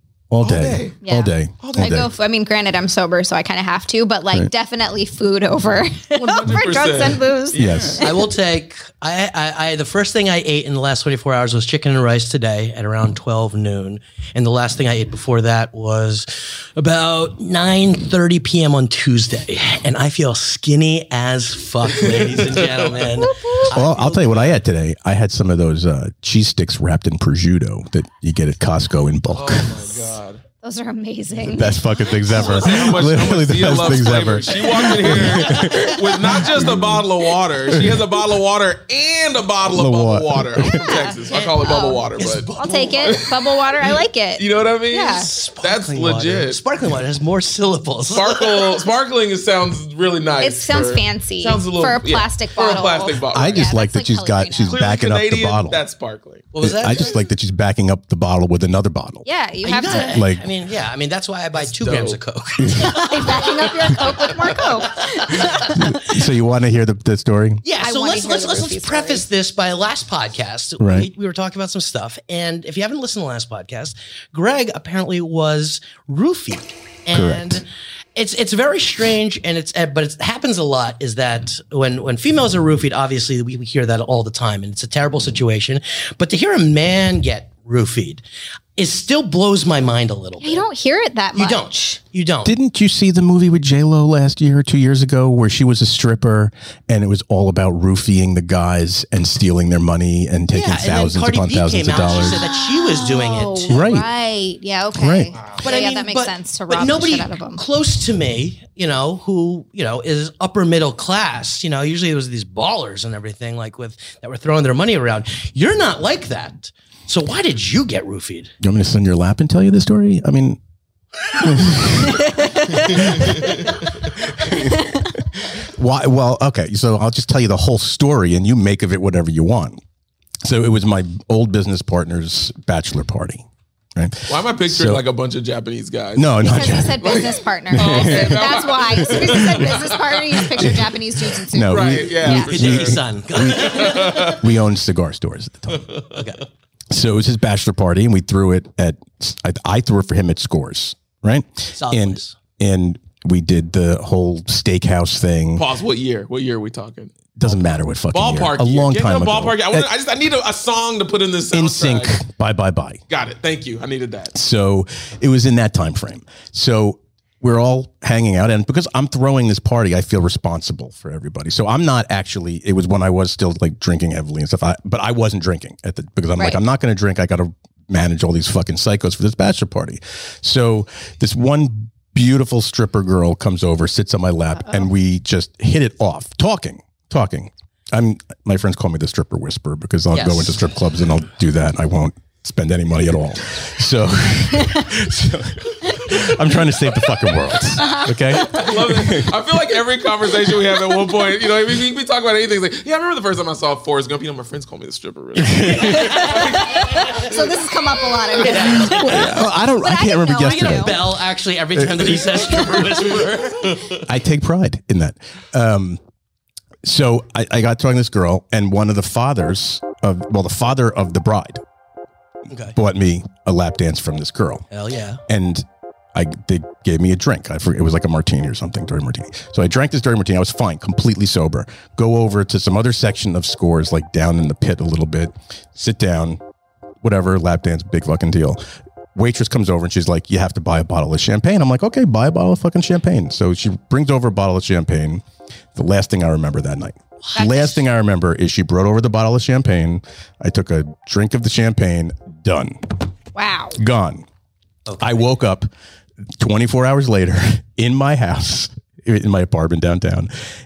all day, day. all Yeah. day, all day. I go. f- I mean, granted, I'm sober, so I kind of have to, but like, definitely food over over drugs and booze. yes, I will take. I, I, I the first thing I ate in the last 24 hours was chicken and rice today at around 12 noon, and the last thing I ate before that was about 9:30 p.m. on Tuesday, and I feel skinny as fuck, ladies and gentlemen. Well, I'll tell you what I had today. I had some of those uh, cheese sticks wrapped in prosciutto that you get at Costco in bulk. Oh my god. Those are amazing. Best fucking things ever. How much, how Literally much the Zia best loves things flavor. ever. She walked in here with not just a bottle of water. She has a bottle of water and a bottle of The wa- bubble water. I'm from Texas. I call it bubble water, I'll but take it. Bubble water. I like it. you know what I mean? Yeah. That's Sparkling water. legit. Sparkling water has more syllables. Sparkle sparkling is- sounds really nice. it sounds for- fancy. Sounds a little for a yeah, plastic for a bottle. plastic bottle. I just Yeah, like that's that like she's got Pellegrino. she's Clearly backing up the Canadian, bottle. That's Oh, sparkling. What was that? I just like that she's backing up the bottle with another bottle. Yeah, You you have gotta- to Like- I mean, yeah. I mean, that's why I buy two dope. grams of Coke. like backing up your coke with more coke. So you want to hear the, the story? yeah. I so wanna already let's hear let's, the let's, Rufy let's story. preface this by last podcast. Right. We, we were talking about some stuff, and if you haven't listened to the last podcast, Greg apparently was roofied, and Correct. it's it's very strange, and it's uh, but it happens a lot. Is that when when females are roofied, obviously we, we hear that all the time, and it's a terrible situation. But to hear a man get roofied, it still blows my mind a little. bit. You don't hear it that You much. don't. You don't. Didn't you see the movie with J Lo last year or two years ago, where she was a stripper and it was all about roofying the guys and stealing their money and taking yeah, and then thousands Cardi upon B thousands came of out. and She dollars? said that she was doing it too. Oh, Right. Right. Yeah. Okay. Right. Oh, But I yeah, mean, that makes but- sense to but rob nobody the shit out of them. close to me, you know, who you know is upper middle class. You know, usually there was these ballers and everything like with that were throwing their money around. You're not like that. So why did you get roofied? You want me to sit on your lap and tell you the story? I mean, why? Well, okay. So I'll just tell you the whole story, and you make of it whatever you want. So it was my old business partner's bachelor party, right? Why am I picturing So- like a bunch of Japanese guys? No, not Because he yet. said business partner. That's why. As soon as he said business partner, you just picture Japanese dudes in suits. No, Right, yeah. we- for Your sure. Daisy son. we owned cigar stores at the time. So it was his bachelor party, and we threw it at I, I threw it for him at Scores, right? Solid and place. and we did the whole steakhouse thing. Pause. What year? What year are we talking? Doesn't matter what fucking year. Ballpark. a year. long Get me time a ago. Ballpark. I, wanna- I just I need a, a song to put in this. in soundtrack. sync. Bye bye bye. Got it. Thank you. I needed that. So it was in that time frame. So we're all hanging out, and because I'm throwing this party, I feel responsible for everybody. So I'm not actually. It was when I was still like drinking heavily and stuff. I, but I wasn't drinking at the because I'm Right. like I'm not going to drink. I got to manage all these fucking psychos for this bachelor party. So this one beautiful stripper girl comes over, sits on my lap, and we just hit it off, talking, talking. I'm my friends call me the stripper whisperer because I'll Yes. go into strip clubs and I'll do that. I won't spend any money at all. So, so I'm trying to save the fucking world. Okay. Love it. I feel like every conversation we have at one point, you know, we, we, we talk about anything. It's like, yeah, I remember the first time I saw Forrest Gump. You know, my friends call me the stripper. Really. So this has come up a lot. In Oh, I don't. I I can't didn't remember know. I didn't yesterday. know. Bell actually every time that he says stripper whisperer. I take pride in that. Um, so I, I got talking to this girl, and one of the fathers of well, the father of the bride Okay. bought me a lap dance from this girl. Hell yeah. and I they gave me a drink. I forget, it was like a martini or something, dirty martini. So I drank this dirty martini. I was fine, completely sober. Go over to some other section of scores, like down in the pit a little bit. Sit down, whatever, lap dance, big fucking deal. Waitress comes over and she's like, "You have to buy a bottle of champagne." I'm like, "Okay, buy a bottle of fucking champagne." So she brings over a bottle of champagne. The last thing I remember that night. The last thing I remember is she brought over the bottle of champagne. I took a drink of the champagne. Done Wow. gone. I woke up 24 hours later in my house, in my apartment downtown,